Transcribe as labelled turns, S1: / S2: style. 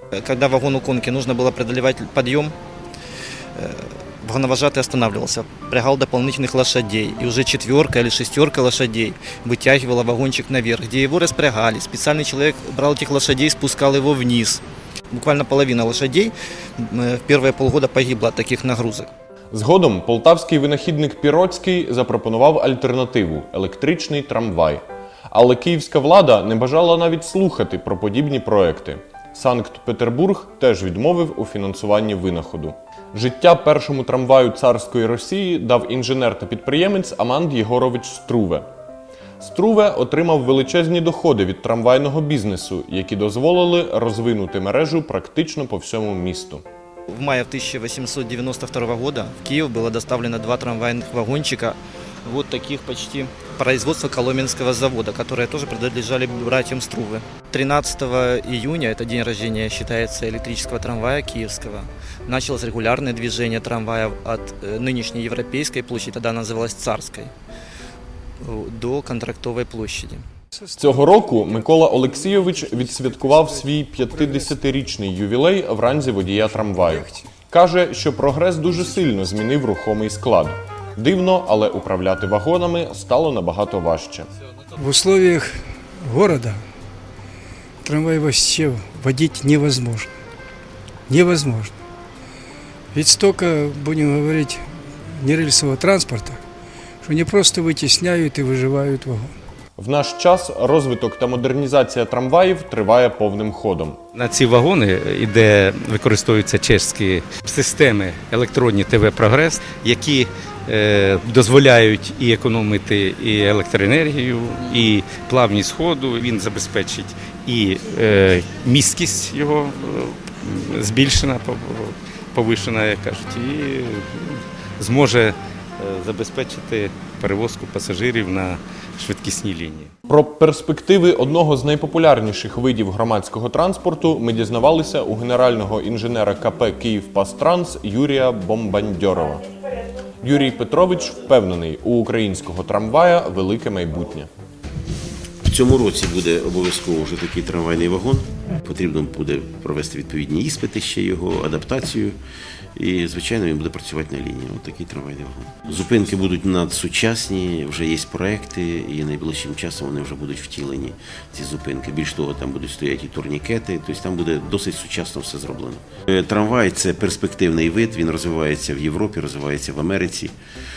S1: Коли вагону конки потрібно було преодолевати підйом, е, вагоноважати останавливался, прягал дополнительных лошадей, І вже четверка или шестерка лошадей витягувала вагончик наверх, где его распрягали. Специальный человек брал этих лошадей, спускал его вниз. Буквально половина лошадей е, в первые полгода погибла от таких нагрузок.
S2: Згодом полтавський винахідник Піроцький запропонував альтернативу електричний трамвай. Але київська влада не бажала навіть слухати про подібні проекти. Санкт-Петербург теж відмовив у фінансуванні винаходу. Життя першому трамваю царської Росії дав інженер та підприємець Аманд Єгорович Струве. Струве отримав величезні доходи від трамвайного бізнесу, які дозволили розвинути мережу практично по всьому місту.
S1: В мае 1892 года в Киев было доставлено два трамвайных вагончика вот таких почти производства Коломенского завода, которые тоже принадлежали братьям Струвы. 13 июня, это день рождения считается электрического трамвая киевского, началось регулярное движение трамваев от э, нынешней Европейской площади, тогда называлась Царской, э, до Контрактовой площади.
S2: Цього року Микола Олексійович відсвяткував свій 50-річний ювілей в ранзі водія трамваю. Каже, що прогрес дуже сильно змінив рухомий склад. Дивно, але управляти вагонами стало набагато важче.
S3: В условиях города трамвай вообще водить невозможно. Невозможно. Ведь столько, будем говорить, нерельсового транспорта, что не просто вытесняют и выживают вагон.
S2: В наш час розвиток та модернізація трамваїв триває повним ходом.
S4: На ці вагони іде використовуються чешські системи електронні ТВ Прогрес, які е, дозволяють і економити і електроенергію, і плавність ходу. Він забезпечить і е, місткість його е, збільшена, пов- повишена, як кажуть, і зможе е, забезпечити перевозку пасажирів на швидкісній лінії.
S2: Про перспективи одного з найпопулярніших видів громадського транспорту ми дізнавалися у генерального інженера КП «Київпастранс» Юрія Бомбандьорова. Юрій Петрович впевнений, у українського трамвая велике майбутнє.
S5: В цьому році буде обов'язково вже такий трамвайний вагон. Потрібно буде провести відповідні іспити ще його, адаптацію. І, звичайно, він буде працювати на лінії. Ось такий трамвайний вагон. Зупинки будуть надсучасні, вже є проекти, і найближчим часом вони вже будуть втілені, ці зупинки. Більш того, там будуть стояти і турнікети, тобто там буде досить сучасно все зроблено. Е, Трамвай це перспективний вид, він розвивається в Європі, розвивається в Америці.